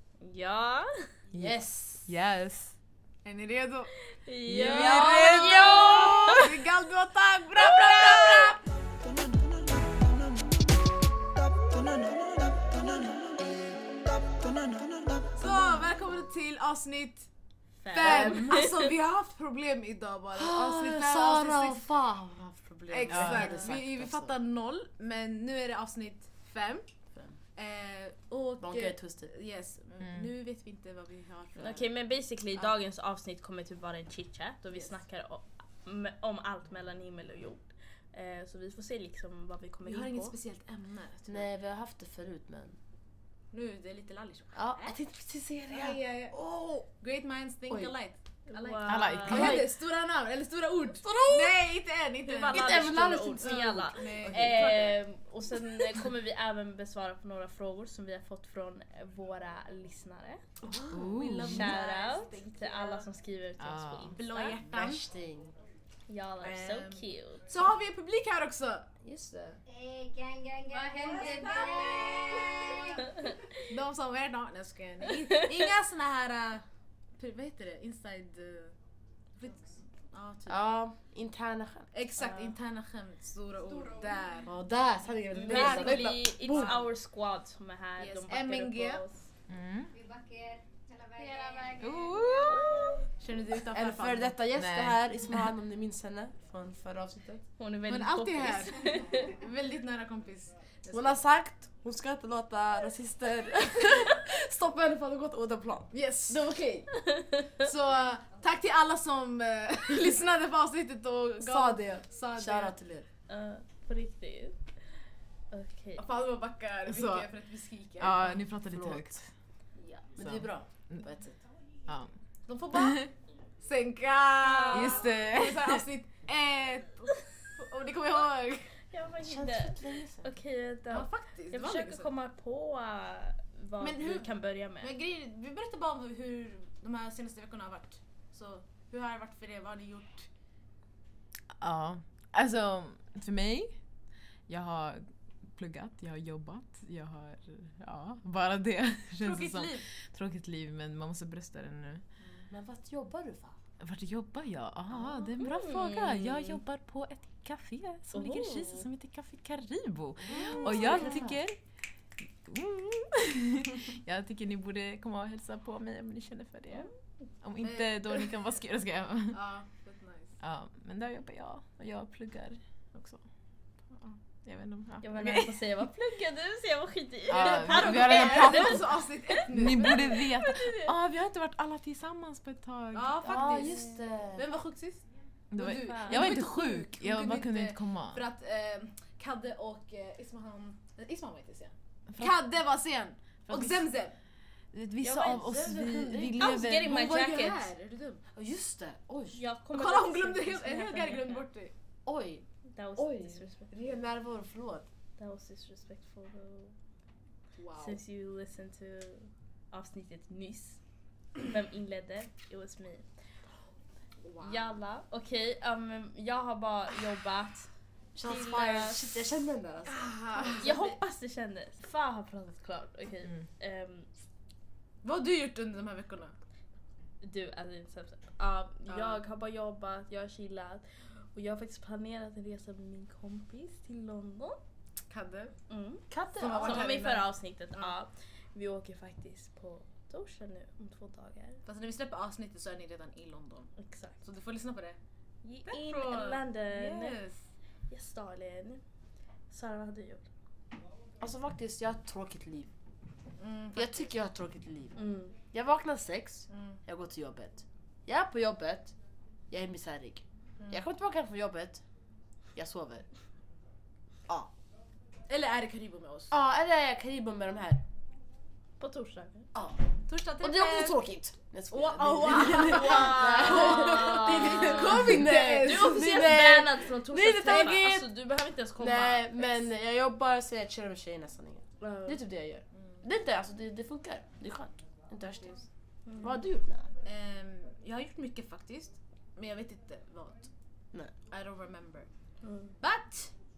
Ja. Yes! Yes! är ni redo? Ja. Ja! Vi galdåtar! Bra, bra, bra, bra! Så, välkomna till avsnitt Fem. 5! Alltså vi har haft problem idag bara. Avsnitt 5, Ah, Sara avsnitt och 6. Fa har haft problem. Jag hade Exakt, sagt vi, vi alltså. fattar noll men nu är det avsnitt 5. Fem. Eh, och... eh, Don't get twisted. Yes, men Mm. nu vet vi inte vad vi har för... Okej men basically Ja. dagens avsnitt kommer typ vara en chitchat och vi Yes. snackar om, m- om allt mellan himmel och jord. Eh, så vi får se liksom vad vi kommer Vi har in inget på. speciellt ämne. tyvärr. Nej, vi har haft det förut men... Nu, det är lite lallish. Ja, jag tänkte precis säga Ja, det. ja, ja. Åh! Great minds think Oj. alike. alike. Wow. I like. Vad Alike. heter det? Stora namn eller stora ord? Stora ord! Nej, inte än. Inte Det än. var Inte Lallis även stora Lallis ord, inte ni alla. Nej. Eh, och sen eh, kommer vi även besvara på några frågor som vi har fått från eh, våra lyssnare. Ooh. Mm. Shoutout till alla som skriver till oss Ah. på Insta. Blå hjärtan. Värsting. Y'all are so Ehm. cute. Så har vi en publik här också. Just det. Eh, Vad hände där? De som är dag. Nej jag skojar. In- Inga såna här, eh, pri- vad heter det, inside... eh, vet- Ja, typ. Ja, interna skämt. Exakt, Ja. interna skämt, stora ord där. Ja, där sanningen. Men Vänta, vänta. Basically, it's our squad som är här. Yes, De backar MNG. upp oss. Mm. Vi backar hela vägen. Känner du dig utanför? En före detta gäst Nej. är här, Ismahan om ni minns henne från förra avsnittet. Hon är väldigt Hon är alltid poppis. Väldigt nära kompis. Hon har sagt hon ska inte låta rasister stoppa henne från att gå till Odenplan. Yes! Det var okej. Så eh, tack till alla som eh, lyssnade på avsnittet och gav, Sa det. sa det. Shoutout till er. Ja, på riktigt. Okej. Fan vad backar mycket Så. för att vi skriker. Ja, ni pratar lite Förlåt. högt. Men Så. det är bra. Mm. På ett sätt. Ja. De får bara sänka. Just Det det! är så här avsnitt ett. Om ni kommer ihåg. Jag var Känns inte... fett länge sedan. Okej, Ja vänta. faktiskt. det Jag var länge försöker sedan. komma på eh, vad Men vi hur- kan börja med. Men grejen, vi berättar bara om hur de här senaste veckorna har varit. Så hur har det varit för er? Vad har ni gjort? Ja. Alltså, för mig, jag har pluggat, jag har jobbat, jag har... Ja, bara det. Känns det Tråkigt som. liv. Tråkigt liv, men man måste brösta det nu. Mm. Men vart jobbar du fan? Vart jobbar jag? Ah, det är en bra Mm. fråga. Jag jobbar på ett café som ligger Oh. i Kisa Oho. som heter Café Karibo. Och jag tycker... Mm. jag tycker ni borde komma och hälsa på mig om ni känner för det. Mm. Om inte, då ni kan vara skura. Ska jag. Ja, fett nice. Ja, men där jobbar jag och jag pluggar också. Ja, jag vet inte om... Ja. Jag var nära på att säga vad pluggar du? Så jag var skit i. Ja, Här vi och har redan där. Det var så avsnitt ett nu. Ni borde veta. Ah, vi har inte varit alla tillsammans på ett tag. Ja Ja faktiskt. just det. Vem var sjuk sist? Det var, Du- Fan. jag var du inte sjuk, Hon jag bara kunde inte komma. För att eh, Kadde och eh, Ismahan... eh, Ismahan var inte sen. Kadde var sen! För att Och vi- Zemzem! Vissa Jag av var oss, ensam, jag vi, kunde vi inte- I was getting lever... my Hon var ju jacket. här, är du dum? Ja just det. Oj. Jag kommer Kolla hon faktiskt glömde inte helt, en ihåg hel vad gärg den glömde heter. bort dig. Oj. That was Oj. disrespectful. Ren närvaro, förlåt. That was disrespectful though. Wow. Since you listened to avsnittet nyss. Vem inledde? It was me. wow. Jalla. Okej, um, jag har bara jobbat. Shots Till, fired. eh, Shit jag känner den där alltså. Ah. Jag hoppas det kändes. Fan har pratat klart. Okej. Mm. Ehm, Vad har du gjort under de här veckorna? du, alltså inte sämst. Ja, Ja. Jag har bara jobbat, jag har chillat. Och jag har faktiskt planerat en resa med min kompis till London. Kadde? Mm. Katten. Som har Som varit var här med i innan. förra avsnittet. Ja. Ja. Vi åker faktiskt på torsdag nu, om två dagar. Fast när vi släpper avsnittet så är ni redan i London. Exakt. Så du får lyssna på det. In Därifrån. London. Yes. Yes darling. Sara vad har du gjort? Alltså faktiskt jag har ett tråkigt liv. Mm, Jag tycker jag har ett tråkigt liv. Mm. Jag vaknar sex, mm, jag går till jobbet. Jag är på jobbet, jag är misärig. mm. Jag kommer tillbaka från jobbet, jag sover. Ja. Eller är det Karibo med oss? Ja, eller är jag Karibo med de här. På torsdag. Ja. Torsdag Och det är också tråkigt. Jag skojar. Wow, wow, Kom inte ens! Du är officiellt Nej. bannad från torsdag Nej, det är tråkigt. Alltså du behöver inte ens komma. Nej men jag jobbar så jag chillar med tjejerna sanningen. Mm. Det är typ det jag gör. Det, är inte, alltså, det, det funkar, det är skönt. Inte värst. Mm. Vad har du gjort Nana? Ehm, jag har gjort mycket faktiskt. Men jag vet inte vad. Nej. I don't remember. Mm. But!